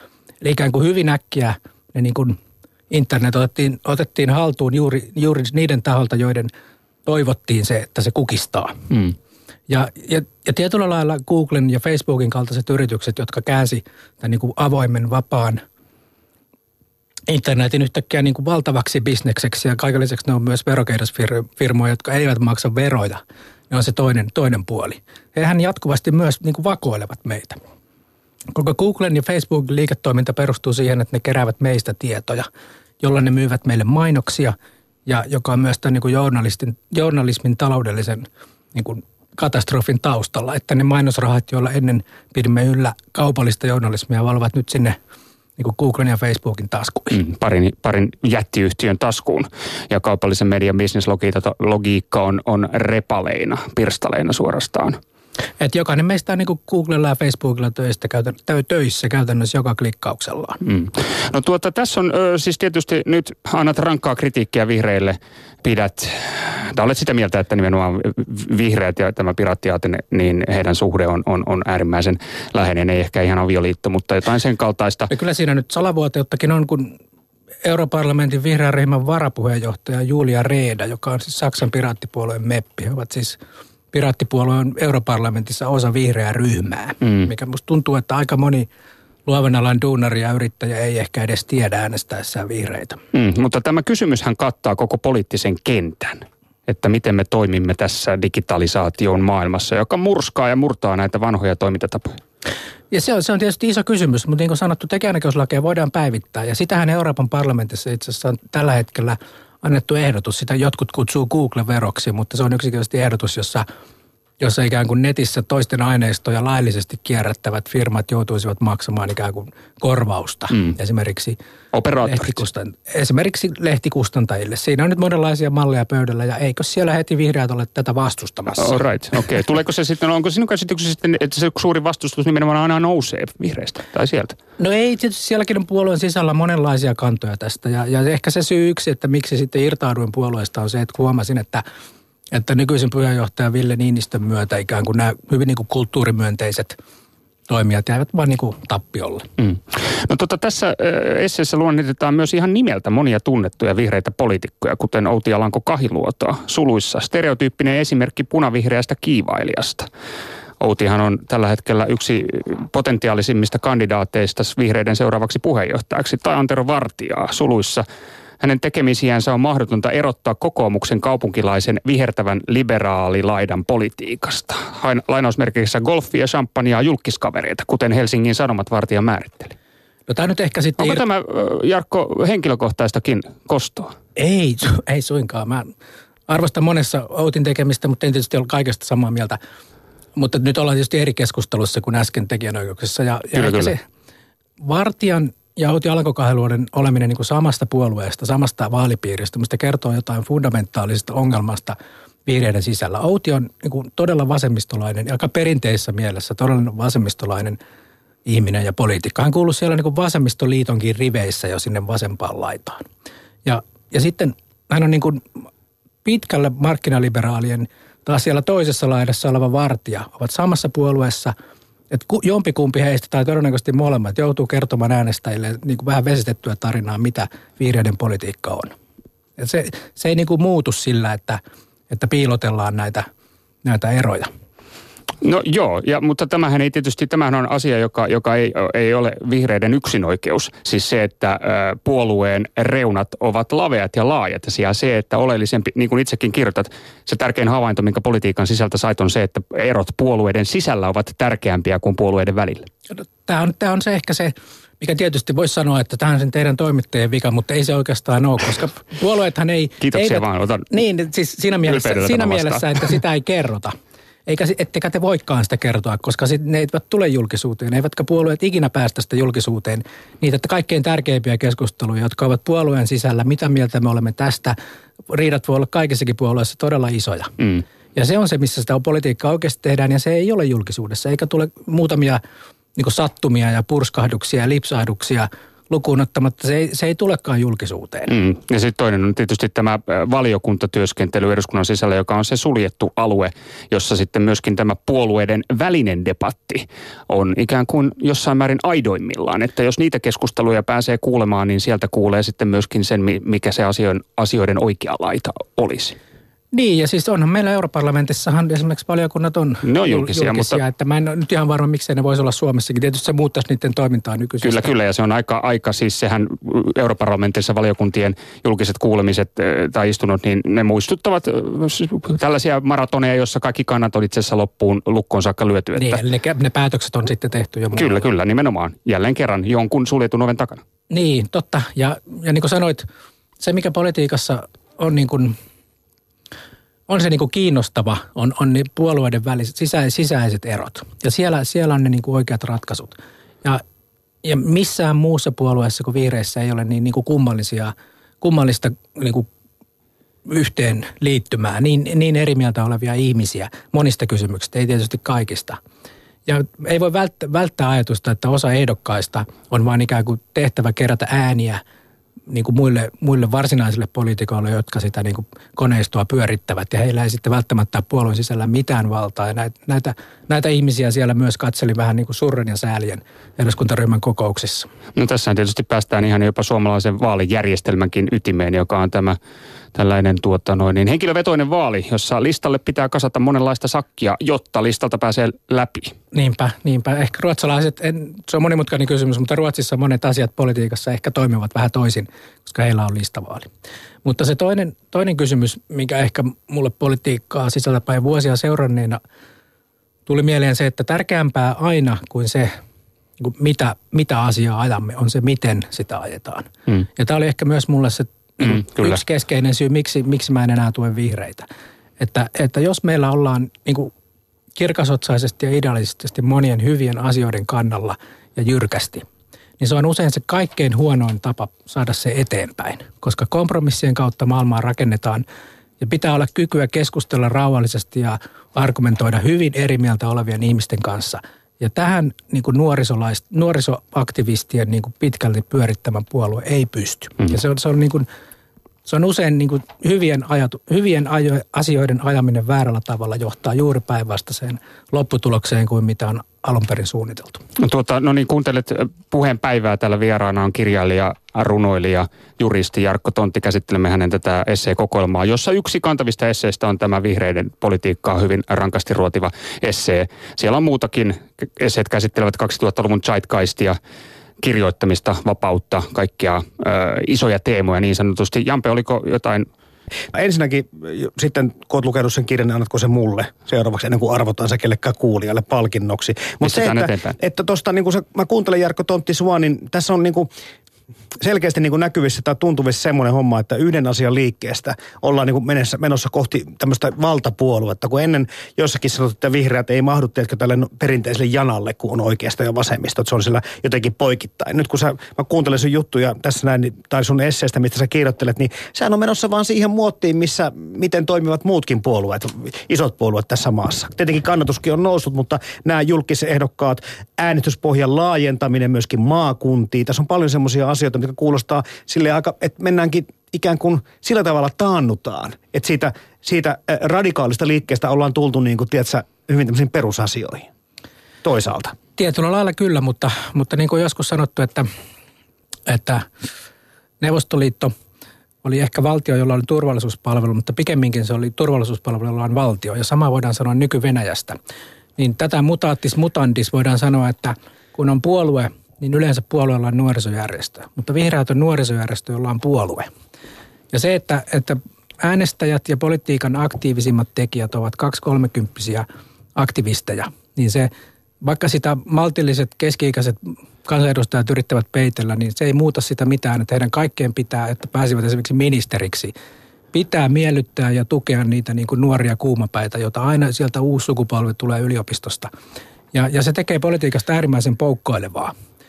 Eli ikään kuin hyvin äkkiä ne niin kuin internet otettiin, otettiin haltuun juuri, juuri niiden taholta, joiden toivottiin se, että se kukistaa. Mm. Ja, ja, ja tietyllä lailla Googlen ja Facebookin kaltaiset yritykset, jotka käänsi tämän niin kuin avoimen, vapaan internetin yhtäkkiä niin kuin valtavaksi bisnekseksi ja kaiken lisäksi ne on myös verokeidasfirmoja, jotka eivät maksa veroja. Ne on se toinen, toinen puoli. Hehän jatkuvasti myös niin kuin vakoilevat meitä. Koko Googlen ja Facebookin liiketoiminta perustuu siihen, että ne keräävät meistä tietoja, jolla ne myyvät meille mainoksia – ja joka on myös tämän niin kuin journalistin, journalismin taloudellisen niin kuin katastrofin taustalla, että ne mainosrahat, joilla ennen pidimme yllä kaupallista journalismia, valvat nyt sinne niin kuin Googlen ja Facebookin taskuihin. Mm, parin, parin jättiyhtiön taskuun. Ja kaupallisen median bisneslogiikka on, on repaleina, pirstaleina suorastaan. Et jokainen meistä on niin Googlella ja Facebookilla töistä, töissä käytännössä joka klikkauksellaan. Mm. No tuota, tässä on ö, siis tietysti nyt annat rankkaa kritiikkiä vihreille. Pidät, tai olet sitä mieltä, että nimenomaan vihreät ja tämä piraattiaate, niin heidän suhde on, on, on äärimmäisen läheinen. Ei ehkä ihan avioliitto, mutta jotain sen kaltaista. Ja kyllä siinä nyt salavuoteuttakin on, kun Europarlamentin vihreän ryhmän varapuheenjohtaja Julia Reeda, joka on siis Saksan piraattipuolueen meppi. He ovat siis Piraattipuolue on europarlamentissa osa vihreää ryhmää, mm. mikä musta tuntuu, että aika moni luovan alan duunari ja yrittäjä ei ehkä edes tiedä äänestäessään vihreitä. Mm, mutta tämä kysymyshän kattaa koko poliittisen kentän että miten me toimimme tässä digitalisaation maailmassa, joka murskaa ja murtaa näitä vanhoja toimintatapoja. Ja se on, se on tietysti iso kysymys, mutta niin kuin sanottu, tekijänoikeuslakeja voidaan päivittää. Ja sitähän Euroopan parlamentissa itse asiassa on tällä hetkellä annettu ehdotus. Sitä jotkut kutsuu Google-veroksi, mutta se on yksinkertaisesti ehdotus, jossa jossa ikään kuin netissä toisten aineistoja laillisesti kierrättävät firmat joutuisivat maksamaan ikään kuin korvausta. Mm. Esimerkiksi, lehtikustan, esimerkiksi lehtikustantajille. Siinä on nyt monenlaisia malleja pöydällä ja eikö siellä heti vihreät ole tätä vastustamassa? All right, okei. Okay. Tuleeko se sitten, onko sinun käsityksesi sitten, että se suuri vastustus nimenomaan aina nousee vihreistä tai sieltä? No ei, tietysti sielläkin on puolueen sisällä monenlaisia kantoja tästä ja, ja ehkä se syy yksi, että miksi sitten irtauduin puolueesta on se, että huomasin, että – että nykyisen puheenjohtaja Ville Niinistön myötä ikään kuin nämä hyvin niin kuin kulttuurimyönteiset toimijat jäivät vain niin kuin tappiolle. Mm. No tota, tässä esseessä luonnitetaan myös ihan nimeltä monia tunnettuja vihreitä poliitikkoja, kuten Outi Alanko Kahiluotoa, suluissa stereotyyppinen esimerkki punavihreästä kiivailijasta. Outihan on tällä hetkellä yksi potentiaalisimmista kandidaateista vihreiden seuraavaksi puheenjohtajaksi, tai Antero Vartijaa suluissa hänen tekemisiänsä on mahdotonta erottaa kokoomuksen kaupunkilaisen vihertävän liberaalilaidan politiikasta. Lainausmerkeissä golfia, champagnea julkiskavereita, kuten Helsingin Sanomat vartija määritteli. No tämä nyt ehkä sitten... Onko ir... tämä, Jarkko, henkilökohtaistakin kostoa? Ei, ei suinkaan. Mä arvostan monessa Outin tekemistä, mutta en tietysti ole kaikesta samaa mieltä. Mutta nyt ollaan tietysti eri keskustelussa kuin äsken tekijänoikeuksissa. Ja, ja kyllä, kyllä. se Vartijan ja Outi Alanko-Kahdeluoden oleminen niin kuin samasta puolueesta, samasta vaalipiiristä, mistä kertoo jotain fundamentaalisesta ongelmasta vihreiden sisällä. Outi on niin kuin todella vasemmistolainen, aika perinteisessä mielessä todella vasemmistolainen ihminen ja poliitikko. Hän kuuluu siellä niin kuin vasemmistoliitonkin riveissä jo sinne vasempaan laitaan. Ja, ja sitten hän on niin kuin pitkälle markkinaliberaalien taas siellä toisessa laidassa oleva vartija ovat samassa puolueessa – että jompikumpi heistä tai todennäköisesti molemmat joutuu kertomaan äänestäjille niin kuin vähän vesitettyä tarinaa, mitä vihreiden politiikka on. Et se, se ei niin kuin muutu sillä, että, että piilotellaan näitä, näitä eroja. No joo, ja, mutta tämähän ei tietysti, tämähän on asia, joka, joka ei, ei ole vihreiden yksinoikeus. Siis se, että ä, puolueen reunat ovat laveat ja laajat. Ja se, että oleellisempi, niin kuin itsekin kirjoitat, se tärkein havainto, minkä politiikan sisältä sait, on se, että erot puolueiden sisällä ovat tärkeämpiä kuin puolueiden välillä. No, tämä on, tämä on se ehkä se, mikä tietysti voisi sanoa, että tämä on sen teidän toimittajien vika, mutta ei se oikeastaan ole, koska puolueethan ei... Kiitoksia eivät, vaan, otan Niin, siis siinä mielessä, siinä mielessä, että sitä ei kerrota. Eikä, ettekä te voikaan sitä kertoa, koska sit ne eivät tule julkisuuteen, eivätkä puolueet ikinä päästä sitä julkisuuteen. Niitä että kaikkein tärkeimpiä keskusteluja, jotka ovat puolueen sisällä, mitä mieltä me olemme tästä. Riidat voi olla kaikissakin puolueissa todella isoja. Mm. Ja se on se, missä sitä politiikkaa oikeasti tehdään, ja se ei ole julkisuudessa, eikä tule muutamia niin sattumia ja purskahduksia ja lipsahduksia – lukuun ottamatta se ei, se ei tulekaan julkisuuteen. Mm. Ja sitten toinen on tietysti tämä valiokuntatyöskentely eduskunnan sisällä, joka on se suljettu alue, jossa sitten myöskin tämä puolueiden välinen debatti on ikään kuin jossain määrin aidoimmillaan. Että jos niitä keskusteluja pääsee kuulemaan, niin sieltä kuulee sitten myöskin sen, mikä se asioiden, asioiden oikea laita olisi. Niin, ja siis onhan meillä Europarlamentissahan esimerkiksi valiokunnat on, ne on julkisia, julkisia mutta... että mä en ole nyt ihan varma, miksei ne voisi olla Suomessakin. Tietysti se muuttaisi niiden toimintaa nykyisestä. Kyllä, kyllä, ja se on aika, aika siis sehän Europarlamentissa valiokuntien julkiset kuulemiset tai istunnot, niin ne muistuttavat tällaisia maratoneja, joissa kaikki kannat on itse asiassa loppuun lukkoon saakka lyöty. Että... Niin, ne, ne päätökset on sitten tehty jo muualla. Kyllä, kyllä, nimenomaan. Jälleen kerran jonkun suljetun oven takana. Niin, totta. Ja, ja niin kuin sanoit, se mikä politiikassa on niin kuin on se niin kuin kiinnostava, on, on ne puolueiden väliset sisä, sisäiset erot. Ja siellä, siellä on ne niin kuin oikeat ratkaisut. Ja, ja missään muussa puolueessa kuin vihreissä ei ole niin, niin kuin kummallisia, kummallista niin kuin yhteen liittymää, niin, niin eri mieltä olevia ihmisiä monista kysymyksistä, ei tietysti kaikista. Ja ei voi välttää, välttää ajatusta, että osa ehdokkaista on vain ikään kuin tehtävä kerätä ääniä – niin kuin muille, muille varsinaisille poliitikoille, jotka sitä niin kuin koneistoa pyörittävät. Ja heillä ei sitten välttämättä puolueen sisällä mitään valtaa. Ja näitä, näitä, näitä ihmisiä siellä myös katseli vähän niin kuin surren ja säälien eduskuntaryhmän kokouksissa. No tässä tietysti päästään ihan jopa suomalaisen vaalijärjestelmänkin ytimeen, joka on tämä tällainen tuota noin, niin henkilövetoinen vaali, jossa listalle pitää kasata monenlaista sakkia, jotta listalta pääsee läpi. Niinpä, niinpä. Ehkä ruotsalaiset, en, se on monimutkainen kysymys, mutta Ruotsissa monet asiat politiikassa ehkä toimivat vähän toisin, koska heillä on listavaali. Mutta se toinen, toinen kysymys, mikä ehkä mulle politiikkaa sisältäpäin vuosia seuranneena tuli mieleen se, että tärkeämpää aina kuin se, niin mitä, mitä asiaa ajamme, on se, miten sitä ajetaan. Hmm. Ja tämä oli ehkä myös mulle se mm, kyllä. yksi keskeinen syy, miksi, miksi mä en enää tue vihreitä. Että, että jos meillä ollaan niin kuin kirkasotsaisesti ja idealistisesti monien hyvien asioiden kannalla ja jyrkästi, niin se on usein se kaikkein huonoin tapa saada se eteenpäin. Koska kompromissien kautta maailmaa rakennetaan ja pitää olla kykyä keskustella rauhallisesti ja argumentoida hyvin eri mieltä olevien ihmisten kanssa. Ja tähän niin kuin nuorisoaktivistien niin kuin pitkälti pyörittämän puolue ei pysty. Mm. Ja se on, se on niin kuin se on usein niin kuin hyvien, ajatu, hyvien ajo, asioiden ajaminen väärällä tavalla johtaa juuri päinvastaiseen lopputulokseen kuin mitä on alun perin suunniteltu. No, tuota, no niin, kuuntelet puheen päivää. Täällä vieraana on kirjailija, runoilija, juristi Jarkko Tontti. Käsittelemme hänen tätä esseekokoelmaa, jossa yksi kantavista esseistä on tämä vihreiden politiikkaa hyvin rankasti ruotiva essee. Siellä on muutakin. Esseet käsittelevät 2000-luvun zeitgeistia, kirjoittamista, vapautta, kaikkia ö, isoja teemoja niin sanotusti. Jampe, oliko jotain Ensinnäkin sitten, kun olet lukenut sen kirjan, niin annatko se mulle seuraavaksi ennen kuin arvotaan se kellekään kuulijalle palkinnoksi. Mutta se, että, että tosta, niin kuin se, mä kuuntelen Jarkko Tontti Suonin, tässä on niin kuin, selkeästi niin kuin näkyvissä tai tuntuvissa semmoinen homma, että yhden asian liikkeestä ollaan niin kuin menossa, menossa kohti tämmöistä valtapuoluetta, kun ennen jossakin sanottu, että vihreät ei mahdu teetkö tälle perinteiselle janalle, kun on oikeasta ja vasemmista, että se on sillä jotenkin poikittain. Nyt kun sä, mä kuuntelen sun juttuja tässä näin, tai sun esseestä, mistä sä kirjoittelet, niin sehän on menossa vaan siihen muottiin, missä, miten toimivat muutkin puolueet, isot puolueet tässä maassa. Tietenkin kannatuskin on noussut, mutta nämä julkisehdokkaat, äänestyspohjan laajentaminen myöskin maakuntiin, tässä on paljon semmoisia asioita, mitkä kuulostaa sille aika, että mennäänkin ikään kuin sillä tavalla taannutaan, että siitä, siitä radikaalista liikkeestä ollaan tultu niin kuin, tiedätkö, hyvin tämmöisiin perusasioihin toisaalta. Tietyllä lailla kyllä, mutta, mutta niin kuin joskus sanottu, että, että Neuvostoliitto oli ehkä valtio, jolla oli turvallisuuspalvelu, mutta pikemminkin se oli turvallisuuspalvelu, jolla on valtio. Ja sama voidaan sanoa nyky-Venäjästä. Niin tätä mutaattis mutandis voidaan sanoa, että kun on puolue, niin yleensä puolueella on nuorisojärjestö. Mutta vihreät on nuorisojärjestö, jolla on puolue. Ja se, että, että äänestäjät ja politiikan aktiivisimmat tekijät ovat kaksi kolmekymppisiä aktivisteja, niin se, vaikka sitä maltilliset keski-ikäiset kansanedustajat yrittävät peitellä, niin se ei muuta sitä mitään, että heidän kaikkeen pitää, että pääsivät esimerkiksi ministeriksi. Pitää miellyttää ja tukea niitä niin kuin nuoria kuumapäitä, joita aina sieltä uusi sukupolvi tulee yliopistosta. Ja, ja se tekee politiikasta äärimmäisen poukkoilevaa.